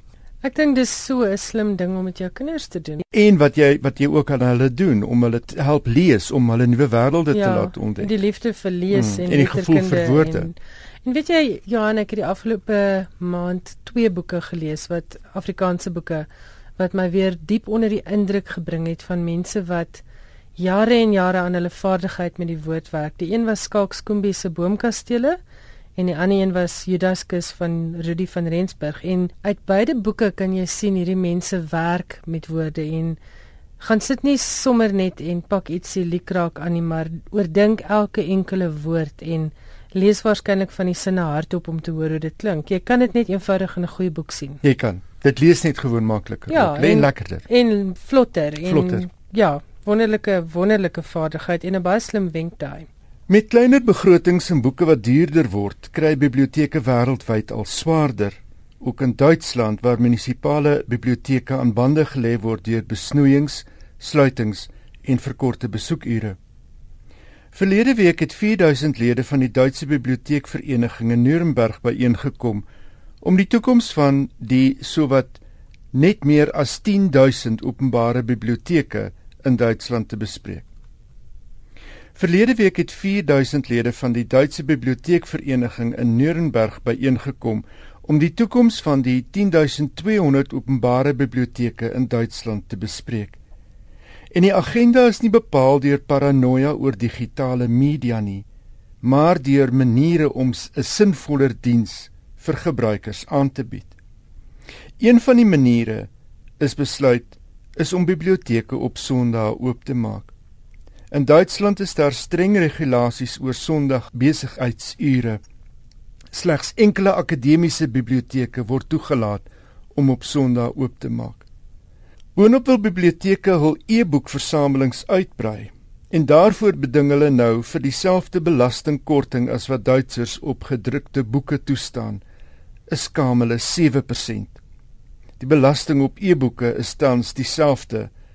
Ek dink dis so 'n slim ding om met jou kinders te doen. En wat jy wat jy ook aan hulle doen om hulle te help lees om hulle nuwe wêrelde ja, te laat ontdek. Die liefde vir lees hmm, en, en die gevoel vir woorde. En, en weet jy Johan, ek het die afgelope maand twee boeke gelees wat Afrikaanse boeke wat my weer diep onder die indruk gebring het van mense wat jare en jare aan hulle vaardigheid met die woord werk. Die een was Skalk Skoombie se Boomkastele en die ander een was Judaskus van Rudy van Rensburg. En uit beide boeke kan jy sien hierdie mense werk met woorde en gaan sit nie sommer net en pak ietsie liekraak aan nie maar oordink elke enkele woord en lees waarskynlik van die sinne hardop om te hoor hoe dit klink. Jy kan dit net eenvoudig in 'n goeie boek sien. Jy kan. Dit lees net gewoon makliker ja, en lekkerder. en vlotter en vlotter. ja wonderlike wonderlike vaardigheid en 'n baie slim wenk daai Met kleiner begrotings en boeke wat duurder word, kry biblioteke wêreldwyd al swaarder. Ook in Duitsland waar munisipale biblioteke aan bande gelê word deur besnoeiings, sluitings en verkorte besoekure. Verlede week het 4000 lede van die Duitse Biblioteekvereniging in Nuremberg byeengekom om die toekoms van die sowat net meer as 10000 openbare biblioteke in Duitsland te bespreek. Verlede week het 4000 lede van die Duitse Biblioteekvereniging in Nuremberg byeengekom om die toekoms van die 10200 openbare biblioteke in Duitsland te bespreek. En die agenda is nie bepaal deur paranoia oor digitale media nie, maar deur maniere om 'n sinvoller diens vir gebruikers aan te bied. Een van die maniere is besluit is om biblioteke op Sondae oop te maak. In Duitsland is daar streng regulasies oor Sondag besigheidsure. Slegs enkele akademiese biblioteke word toegelaat om op Sondag oop te maak. Boonop wil biblioteke hul e-boekversamelings uitbrei en daarvoor beding hulle nou vir dieselfde belastingkorting as wat Duitsers op gedrukte boeke toestaan, 'n skamele 7%. Die belasting op e-boeke is tans dieselfde